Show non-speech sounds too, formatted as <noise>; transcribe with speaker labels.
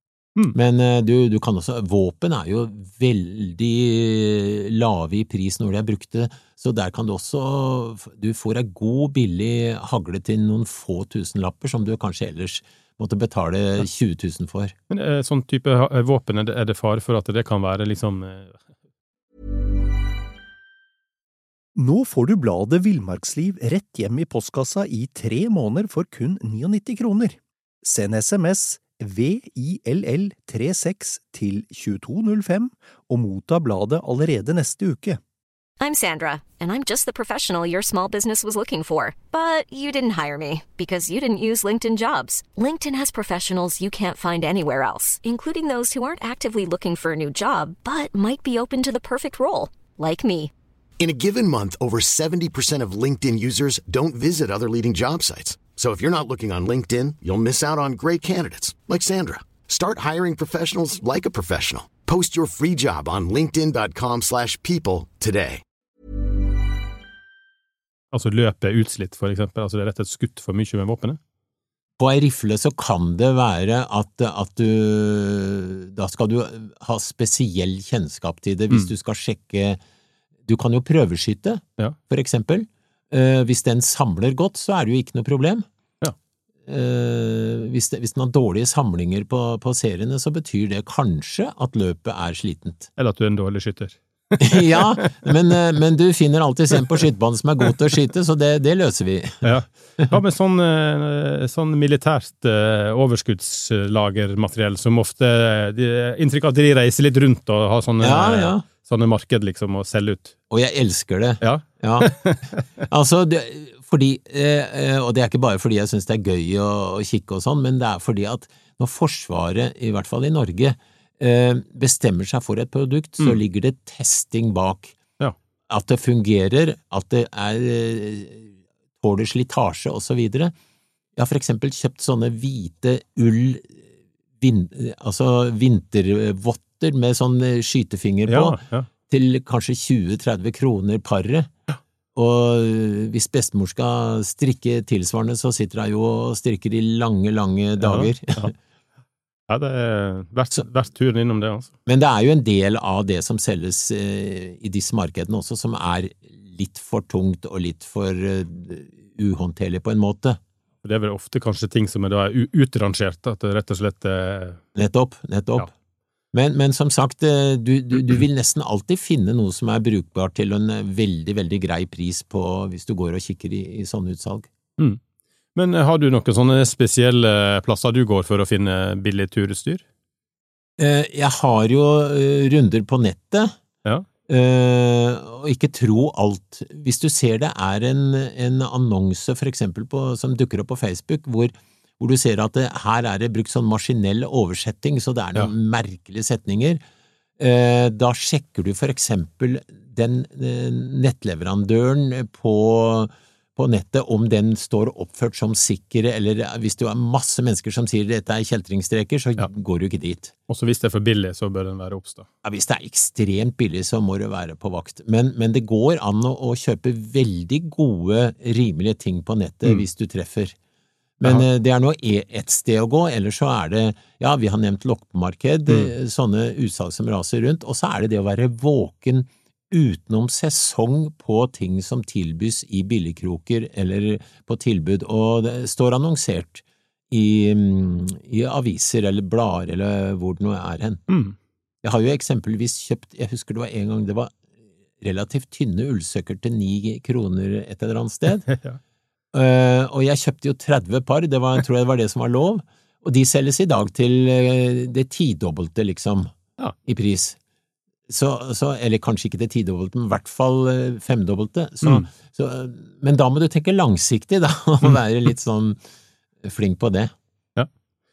Speaker 1: Mm.
Speaker 2: Men eh, du, du kan også Våpen er jo veldig lave i pris når de er brukte, så der kan du også Du får ei god, billig hagle til noen få tusenlapper som du kanskje ellers måtte betale 20 000 for.
Speaker 1: Men eh, sånn type eh, våpen, er det fare for at det kan være liksom
Speaker 3: Nå får du bladet Villmarksliv rett hjem i postkassa i tre måneder for kun 99 kroner. Send SMS VILL36 til 2205 og motta bladet allerede neste uke.
Speaker 4: I'm Sandra, and I'm just the professional your small business was looking for. But you didn't hire me because you didn't use LinkedIn jobs. LinkedIn has professionals you can't find anywhere else, including those who aren't actively looking for a new job but might be open to the perfect role, like me.
Speaker 5: In a given month, over 70% of LinkedIn users don't visit other leading job sites. So if you're not looking on LinkedIn, you'll miss out on great candidates like Sandra. Start hiring professionals like a professional. Post your free job on linkedin.com/people today.
Speaker 1: Altså løpet utslitt, for eksempel. Altså det er rett og skutt for mye med våpenet.
Speaker 2: På ei rifle så kan det være at, at du Da skal du ha spesiell kjennskap til det hvis
Speaker 1: Mm.
Speaker 2: du skal sjekke Du kan jo prøveskyte,
Speaker 1: Ja.
Speaker 2: for eksempel. Eh, hvis den samler godt, så er det jo ikke noe problem.
Speaker 1: Ja.
Speaker 2: Eh, hvis, det, hvis den har dårlige samlinger på, på seriene, så betyr det kanskje at løpet er slitent. <laughs>
Speaker 1: Eller at du er en dårlig skytter. <laughs>
Speaker 2: ja, men, eh, men du finner alltid en på skytebanen som er god til å skyte, så det, det løser vi. <laughs>
Speaker 1: Ja. Hva med sånn, eh, sånn militært eh, overskuddslagermateriell som ofte de, Inntrykk av at de reiser litt rundt og har sånne,
Speaker 2: Ja, ja.
Speaker 1: Sånne marked liksom å selge ut.
Speaker 2: Og jeg elsker det.
Speaker 1: Ja.
Speaker 2: Ja. <laughs> Altså, det, fordi eh, eh, Og det er ikke bare fordi jeg syns det er gøy å, å kikke og sånn, men det er fordi at når Forsvaret, i hvert fall i Norge, eh, bestemmer seg for et produkt, så
Speaker 1: Mm.
Speaker 2: ligger det testing bak.
Speaker 1: Ja.
Speaker 2: At det fungerer, at det er får tåler slitasje så videre. Jeg har for eksempel kjøpt sånne hvite ull, vin, altså vintervotter med sånn eh, skytefinger på,
Speaker 1: Ja, ja.
Speaker 2: til kanskje 20–30 kroner paret. Og øh, hvis bestemor skal strikke tilsvarende, så sitter hun jo og strikker i lange, lange dager.
Speaker 1: Ja, <laughs> ja det er verdt, verdt turen innom det, altså.
Speaker 2: Men det er jo en del av det som selges eh, i disse markedene også, som er litt for tungt og litt for eh, uhåndterlig på en måte.
Speaker 1: Det er vel ofte kanskje ting som er da utrangert, at det rett og slett er
Speaker 2: Nettopp, nettopp.
Speaker 1: Ja.
Speaker 2: Men, men som sagt, eh, du, du, du vil nesten alltid finne noe som er brukbart til en eh, veldig, veldig grei pris på hvis du går og kikker i, i sånne utsalg.
Speaker 1: Men eh, har du noen sånne spesielle plasser du går for å finne billig turutstyr?
Speaker 2: Jeg har jo runder på nettet,
Speaker 1: Ja.
Speaker 2: og ikke tro alt. Hvis du ser det er en, en annonse for eksempel på, som dukker opp på Facebook, hvor, hvor du ser at det, her er det brukt sånn maskinell oversetting, så det er noen merkelige setninger, eh, da sjekker du for eksempel den eh, nettleverandøren på, på nettet om den står oppført som sikker, eller hvis det er masse mennesker som sier dette er kjeltringstreker, så
Speaker 1: Ja.
Speaker 2: går du ikke dit.
Speaker 1: Også hvis det er for billig, så bør den være obs, da.
Speaker 2: Ja, hvis det er ekstremt billig, så må du være på vakt. Men, men det går an å, å kjøpe veldig gode, rimelige ting på nettet
Speaker 1: Mm.
Speaker 2: hvis du treffer. Men
Speaker 1: Ja.
Speaker 2: eh, det er nå e- ett sted å gå, ellers så er det, ja, vi har nevnt loppemarked,
Speaker 1: Mm.
Speaker 2: eh, sånne utsalg som raser rundt, og så er det det å være våken utenom sesong på ting som tilbys i billigkroker eller på tilbud, og det står annonsert i, mm, i aviser eller blader eller hvor det nå er hen.
Speaker 1: Mm.
Speaker 2: Jeg har jo eksempelvis kjøpt, jeg husker det var en gang det var relativt tynne ullsøkker til ni kroner et eller annet sted, <laughs>
Speaker 1: ja.
Speaker 2: Eh, og jeg kjøpte jo 30 par, det var, tror jeg det var det som var lov, og de selges i dag til eh, det tidobbelte, liksom,
Speaker 1: Ja.
Speaker 2: i pris. Så, så, eller kanskje ikke det tidobbelte, men i hvert fall eh, femdobbelte. Så,
Speaker 1: Mm.
Speaker 2: så, men da må du tenke langsiktig, da, <laughs> og være litt sånn flink på det.